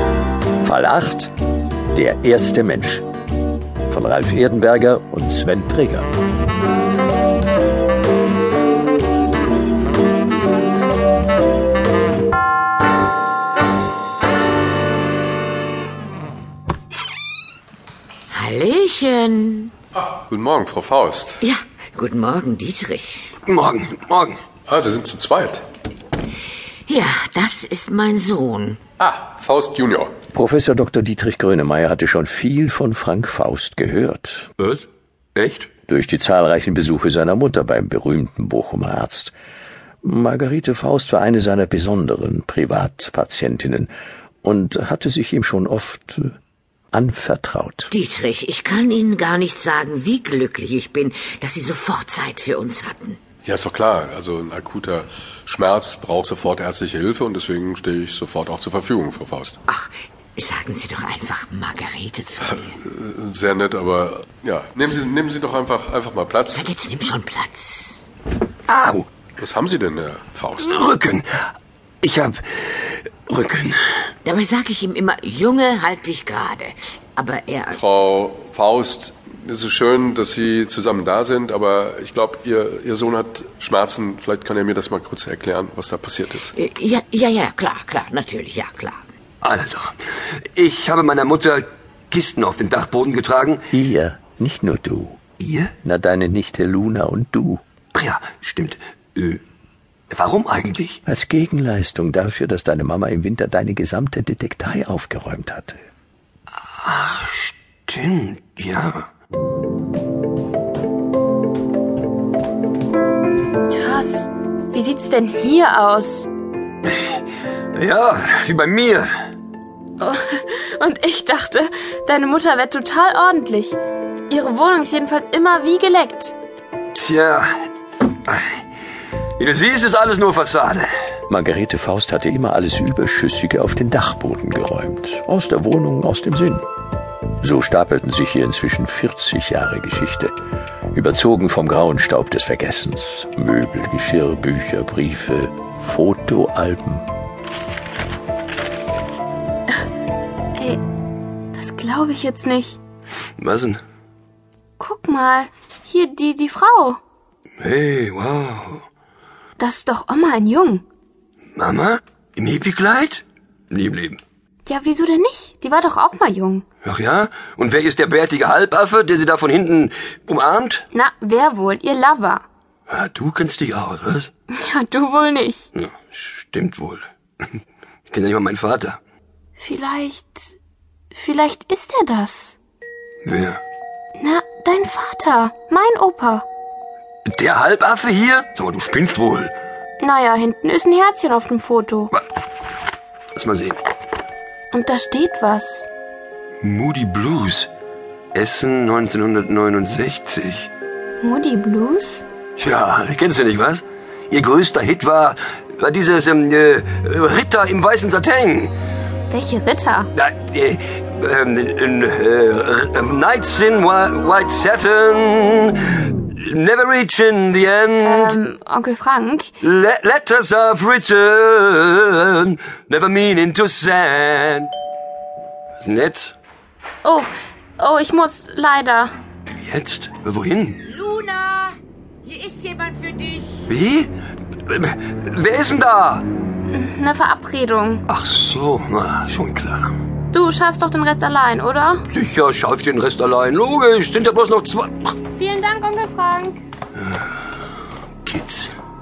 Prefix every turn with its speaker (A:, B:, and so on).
A: Fall 8. Der erste Mensch. Von Ralf Erdenberger und Sven Preger.
B: Hallöchen.
C: Guten Morgen, Frau Faust.
B: Ja, guten Morgen, Dietrich.
D: Guten Morgen, guten Morgen.
C: Ah, Sie sind zu zweit.
B: Ja, das ist mein Sohn.
C: Ah, Faust Junior.
A: Professor Dr. Dietrich Grönemeyer hatte schon viel von Frank Faust gehört.
D: Was? Echt?
A: Durch die zahlreichen Besuche seiner Mutter beim berühmten Bochumer Arzt. Margarete Faust war eine seiner besonderen Privatpatientinnen und hatte sich ihm schon oft äh, anvertraut.
B: Dietrich, ich kann Ihnen gar nicht sagen, wie glücklich ich bin, dass Sie sofort Zeit für uns hatten.
C: Ja, ist doch klar. Also ein akuter Schmerz braucht sofort ärztliche Hilfe und deswegen stehe ich sofort auch zur Verfügung, Frau Faust.
B: Ach, sagen Sie doch einfach Margarete zu mir.
C: Sehr nett, aber ja, nehmen Sie, nehmen Sie doch einfach, einfach mal
B: Na,
C: Platz.
B: Jetzt nimm schon Platz.
D: Au,
C: Was haben Sie denn, Herr Faust?
D: Rücken. Ich hab Rücken.
B: Dabei sage ich ihm immer, Junge, halt dich gerade. Aber er...
C: Frau Faust, es ist schön, dass Sie zusammen da sind, aber ich glaube, Ihr, Ihr Sohn hat Schmerzen. Vielleicht kann er mir das mal kurz erklären, was da passiert ist.
B: Äh, Ja, ja, ja, klar, klar, natürlich, ja, klar.
D: Also, ich habe meiner Mutter Kisten auf den Dachboden getragen.
A: Ihr, nicht nur du.
D: Ihr?
A: Na, deine Nichte Luna und du.
D: Ach ja, stimmt. Äh, warum eigentlich?
A: Als Gegenleistung dafür, dass deine Mama im Winter deine gesamte Detektei aufgeräumt hatte.
D: Stimmt, ja.
E: Krass. Wie sieht's denn hier aus?
D: Ja, wie bei mir.
E: Und ich dachte, deine Mutter wird total ordentlich. Ihre Wohnung ist jedenfalls immer wie geleckt.
D: Tja. Wie du siehst, ist alles nur Fassade.
A: Margarete Faust hatte immer alles Überschüssige auf den Dachboden geräumt. Aus der Wohnung, aus dem Sinn. So stapelten sich hier inzwischen 40 Jahre Geschichte. Überzogen vom grauen Staub des Vergessens. Möbel, Geschirr, Bücher, Briefe, Fotoalben.
E: Ey, das glaube ich jetzt nicht.
D: Was denn?
E: Guck mal, hier die, die Frau.
D: Hey, wow.
E: Das ist doch Oma in Jung.
D: Mama? Im Hippiekleid? Nie im Leben.
E: Ja, wieso denn nicht? Die war doch auch mal jung.
D: Ach ja? Und wer ist der bärtige Halbaffe, der sie da von hinten umarmt?
E: Na, wer wohl? Ihr Lover.
D: Ah, du kennst dich aus, was?
E: Ja, du wohl nicht.
D: Ja, stimmt wohl. Ich kenne ja nicht mal meinen Vater.
E: Vielleicht. Vielleicht ist er das.
D: Wer?
E: Na, dein Vater. Mein Opa.
D: Der Halbaffe hier? Sag mal, du spinnst wohl.
E: Naja, hinten ist ein Herzchen auf dem Foto.
D: Wa- Lass mal sehen.
E: Und da steht was.
D: Moody Blues. Essen 1969.
E: Moody Blues?
D: Ja, kennst du nicht, was? Ihr größter Hit war, war dieses ähm, äh, Ritter im weißen Satin.
E: Welche Ritter?
D: Na, äh, ähm, äh, äh, äh, Nights in Whi- White Satin. Never reaching the end.
E: Ähm, Onkel Frank?
D: Le letters of return. Never meaning to send. Was denn jetzt?
E: Oh, oh, ich muss leider.
D: Jetzt? Wohin?
B: Luna, hier ist jemand für dich.
D: Wie? Wer ist denn da?
E: Eine Verabredung.
D: Ach so, na, schon klar.
E: Du schaffst doch den Rest allein, oder?
D: Sicher, schaff ich den Rest allein. Logisch, sind ja bloß noch zwei. Ach,
E: Vielen Dank, Onkel Frank.
D: Kids.